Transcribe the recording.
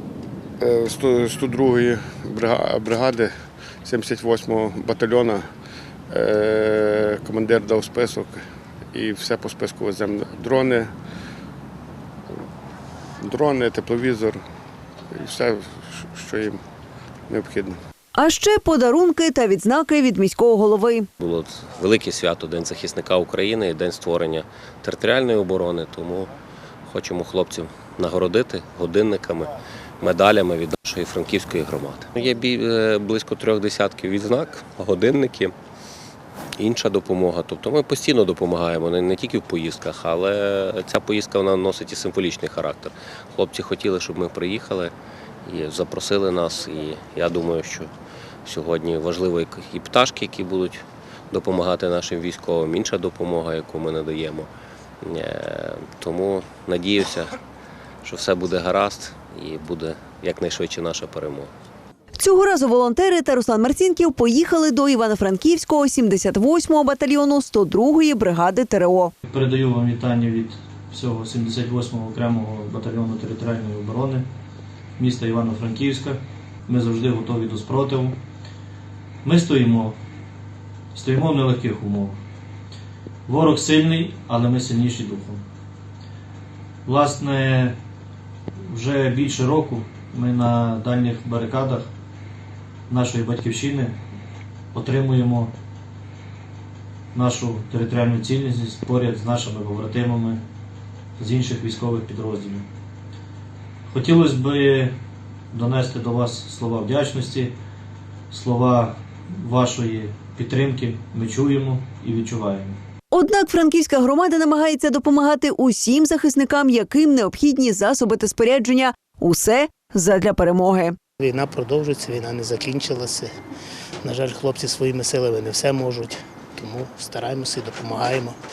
е, 100 102-ї бригади 78-го батальйону е, командир дав список і все по списку веземо. Дрони, дрони, тепловізор і все, що їм необхідно. А ще подарунки та відзнаки від міського голови. Було велике свято День захисника України і День створення територіальної оборони. Тому хочемо хлопців нагородити годинниками, медалями від нашої франківської громади. Є е, близько трьох десятків відзнак, годинники, інша допомога. Тобто ми постійно допомагаємо не, тільки в поїздках, але ця поїздка вона носить і символічний характер. Хлопці хотіли, щоб ми приїхали і запросили нас. І я думаю, що сьогодні важливо і- і пташки, які будуть допомагати нашим військовим, інша допомога, яку ми надаємо. Е, Тому надіюся, що все буде гаразд і буде якнайшвидше наша перемога. Цього разу волонтери та Руслан Марцінків поїхали до Івано-Франківського 78-го батальйону 102-ї бригади ТРО. Передаю вам вітання від всього 78-го окремого батальйону територіальної оборони міста Івано-Франківська. Ми завжди готові до спротиву. Ми стоїмо, стоїмо в нелегких умовах. Ворог сильний, але ми сильніші духом. Власне, вже більше року ми на дальніх барикадах нашої батьківщини отримуємо нашу територіальну цілісність поряд з нашими побратимами з інших військових підрозділів. Хотілося б донести до вас слова вдячності, слова вашої підтримки. Ми чуємо і відчуваємо. Однак франківська громада намагається допомагати усім захисникам, яким необхідні засоби та спорядження. Усе задля перемоги. Війна продовжується, війна не закінчилася. На жаль, хлопці своїми силами не все можуть, тому стараємося і допомагаємо,